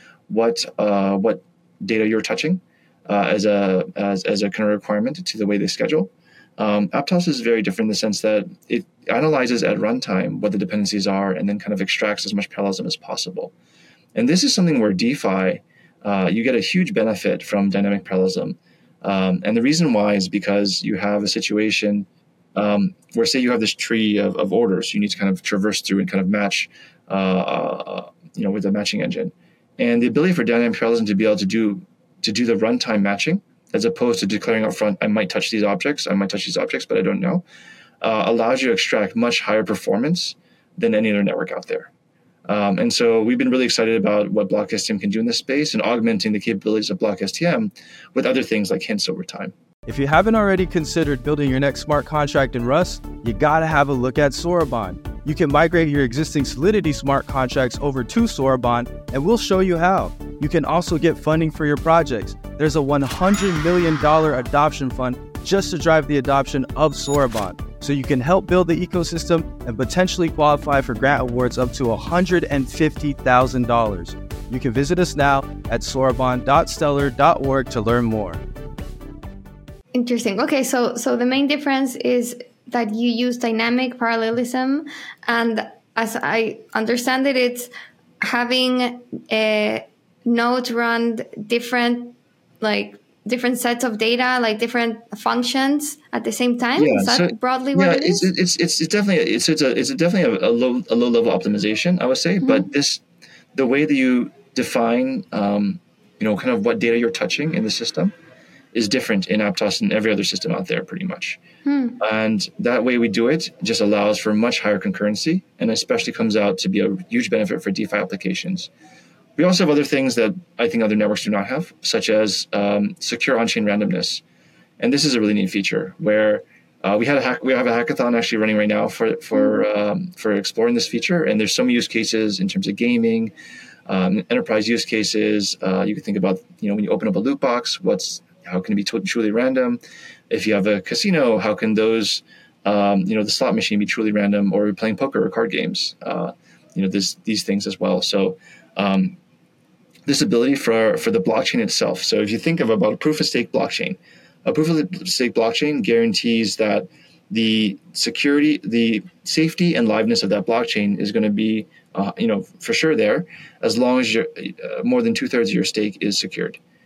what what data you're touching uh, as a as, as a kind of requirement to the way they schedule. Um, Aptos is very different in the sense that it analyzes at runtime what the dependencies are and then kind of extracts as much parallelism as possible. And this is something where DeFi, uh, you get a huge benefit from dynamic parallelism. Um, and the reason why is because you have a situation um, where, say, you have this tree of, of, orders you need to kind of traverse through and kind of match, uh, uh, you know, with the matching engine. And the ability for dynamic parallelism to be able to do to do the runtime matching as opposed to declaring up front, I might touch these objects, I might touch these objects, but I don't know, uh, allows you to extract much higher performance than any other network out there. Um, and so we've been really excited about what BlockSTM can do in this space and augmenting the capabilities of BlockSTM with other things like hints over time. If you haven't already considered building your next smart contract in Rust, you gotta have a look at Soroban. You can migrate your existing Solidity smart contracts over to Soroban, and we'll show you how. You can also get funding for your projects. There's a $100 million adoption fund just to drive the adoption of Soroban. So you can help build the ecosystem and potentially qualify for grant awards up to $150,000. You can visit us now at soroban.stellar.org to learn more. Interesting. Okay, so so the main difference is that you use dynamic parallelism, and as I understand it, it's having a node run different like different sets of data, like different functions at the same time. Yeah, Is that so, broadly what yeah, it is? It's, it's, it's definitely it's it's a it's a definitely a, a, low a low level optimization, I would say. Mm-hmm. But this the way that you define um, you know kind of what data you're touching in the system is different in Aptos and every other system out there, pretty much. Hmm. And that way we do it just allows for much higher concurrency and especially comes out to be a huge benefit for DeFi applications. We also have other things that I think other networks do not have, such as um, secure on-chain randomness. And this is a really neat feature where uh, we had a hack, we have a hackathon actually running right now for for hmm. um, for exploring this feature. And there's some use cases in terms of gaming, um, enterprise use cases. Uh, you can think about you know when you open up a loot box, what's how can it be truly random? If you have a casino, how can those, um, you know, the slot machine be truly random, or playing poker or card games? Uh, you know, this, these things as well. So, um, this ability for for the blockchain itself. So, if you think of about a proof of stake blockchain, a proof of stake blockchain guarantees that the security, the safety, and liveness of that blockchain is going to be, uh, you know, for sure there, as long as uh, more than two thirds of your stake is secured.